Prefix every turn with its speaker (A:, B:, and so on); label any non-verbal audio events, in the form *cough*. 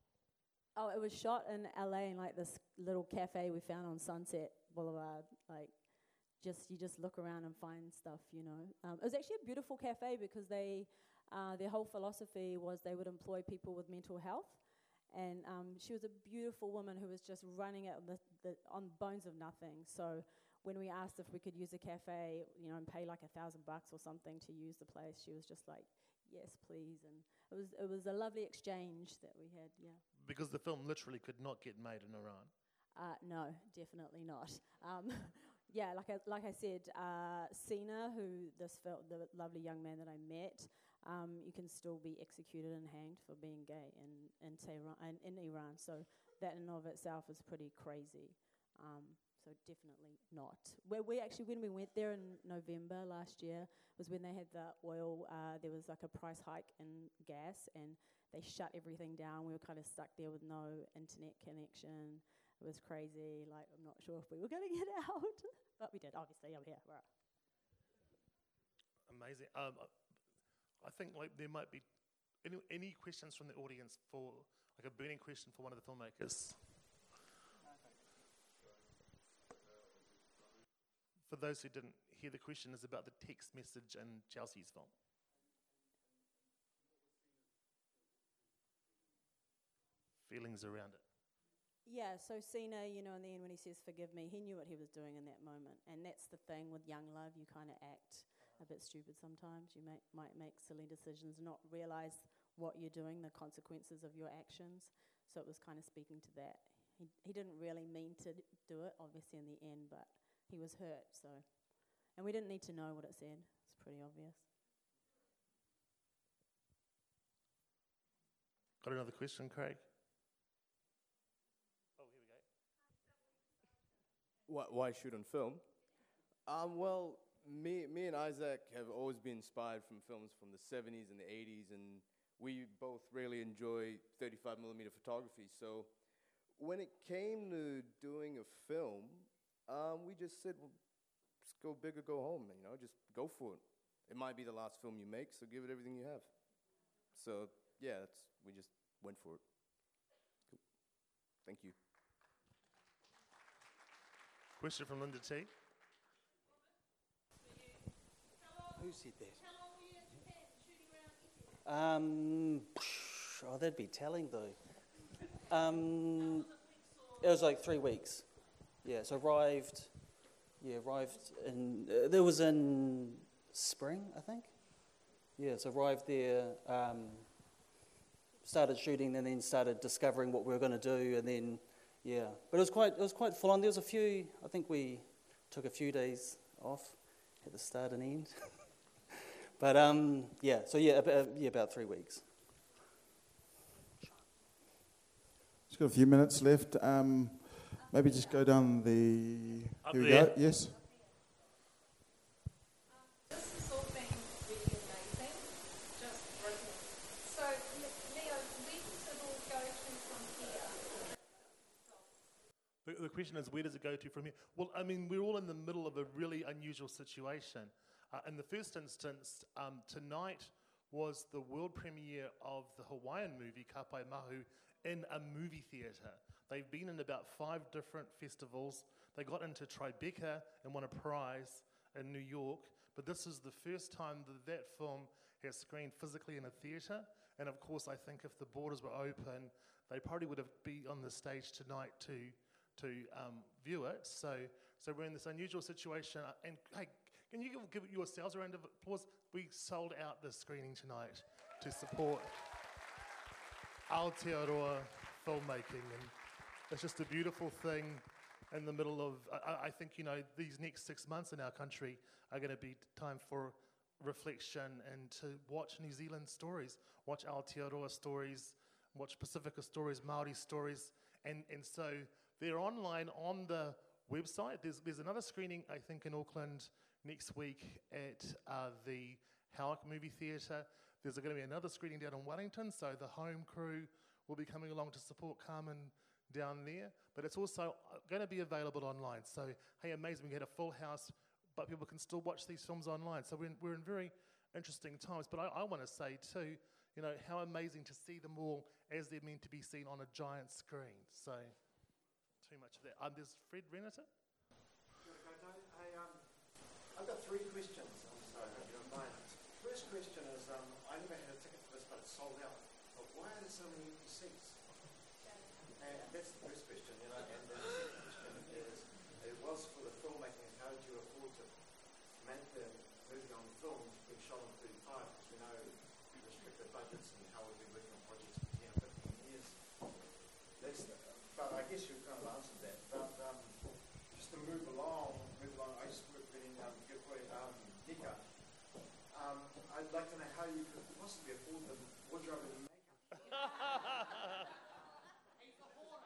A: Oh, it was shot in LA in like this little cafe we found on Sunset Boulevard. Like, just you just look around and find stuff, you know. Um, it was actually a beautiful cafe because they, uh, their whole philosophy was they would employ people with mental health, and um, she was a beautiful woman who was just running it on, the, the, on bones of nothing. So when we asked if we could use a cafe, you know, and pay like a thousand bucks or something to use the place, she was just like, "Yes, please." And it was it was a lovely exchange that we had. Yeah.
B: Because the film literally could not get made in Iran.
A: Uh, no, definitely not. Um, *laughs* yeah, like I, like I said, uh, Sina, who this felt the lovely young man that I met, um, you can still be executed and hanged for being gay in in Tehran, in, in Iran. So that in of itself is pretty crazy. Um, so definitely not. Where we actually, when we went there in November last year, was when they had the oil. Uh, there was like a price hike in gas, and they shut everything down. We were kind of stuck there with no internet connection. It it was crazy. Like, I'm not sure if we were going to get *laughs* out, but we did. Obviously, I'm here. Right.
B: Amazing. Um, I- think like there might be any, any questions from the audience for like a burning question for one of the filmmakers. For those who didn't hear the question, is about the text message in Chelsea's film. Feelings around it.
A: Yeah, so Sina, you know, in the end when he says forgive me, he knew what he was doing in that moment. And that's the thing with young love, you kind of act a bit stupid sometimes. You make, might make silly decisions, not realize what you're doing, the consequences of your actions. So it was kind of speaking to that. He, he didn't really mean to do it, obviously, in the end, but he was hurt, so. And we didn't need to know what it said, it's pretty obvious.
B: Got another question, Craig? Oh, here we go.
C: Why, why shoot on film? Um, well, me, me and Isaac have always been inspired from films from the 70s and the 80s, and we both really enjoy 35 millimeter photography. So when it came to doing a film, um, we just said, well, just go big or go home, you know, just go for it. It might be the last film you make, so give it everything you have. So yeah, that's, we just went for it. Cool. Thank you.
B: Question from Linda T.
D: Who said that? Um, oh, that'd be telling though. Um, it was like three weeks. Yeah, so arrived. Yeah, arrived in. Uh, there was in spring, I think. Yeah, so arrived there. Um, started shooting, and then started discovering what we were going to do, and then yeah. But it was quite. It was quite full on. There was a few. I think we took a few days off at the start and end. *laughs* But um, yeah, so yeah, about, yeah, about three weeks.
E: Just got a few minutes left. Um, maybe just go down the.
B: Up
E: here we
B: there.
E: go. Yes.
F: This has all been really amazing, just brilliant. So, Leo, where does it all go to from here?
B: The, the question is, where does it go to from here? Well, I mean, we're all in the middle of a really unusual situation. Uh, in the first instance, um, tonight was the world premiere of the Hawaiian movie Kapaemahu in a movie theatre. They've been in about five different festivals. They got into Tribeca and won a prize in New York, but this is the first time that that film has screened physically in a theatre. And of course, I think if the borders were open, they probably would have been on the stage tonight to to um, view it. So, so we're in this unusual situation. Uh, And hey, can you give, give yourselves a round of applause? We sold out the screening tonight to support Aotearoa filmmaking, and it's just a beautiful thing in the middle of. I, I- think you know these next six months in our country are going to be time for reflection and to watch New Zealand stories, watch Aotearoa stories, watch Pacifica stories, Maori stories, and and so they're online on the website. There's there's another screening I think in Auckland next week at uh, the Howick Movie Theatre. There's going to be another screening down in Wellington, so the home crew will be coming along to support Carmen down there. But it's also going to be available online. So, hey, amazing, we had a full house, but people can still watch these films online. So, we're in, we're in very interesting times. But I, I want to say, too, you know, how amazing to see them all as they're meant to be seen on a giant screen. So, too much of that. Um, there's Fred Renata.
G: Hey, um, I've got three questions. I'm sorry, I hope you don't mind. First question is, um, I never had a ticket for this, but it's sold out. But why are there so many empty seats? And that's the first question, you know. And the second question is, it was for the filmmaking. How did you afford to make the movie on film being shot on 35? Because we know restricted budgets and how we've been working on projects for 10 or 15 years. That's the, but I guess you kind of answered that. But um, just to move along, move along, I used to work in um, Gipwe, um, Nika. Um, I'd like to know how you could possibly afford the wardrobe and makeup. *laughs*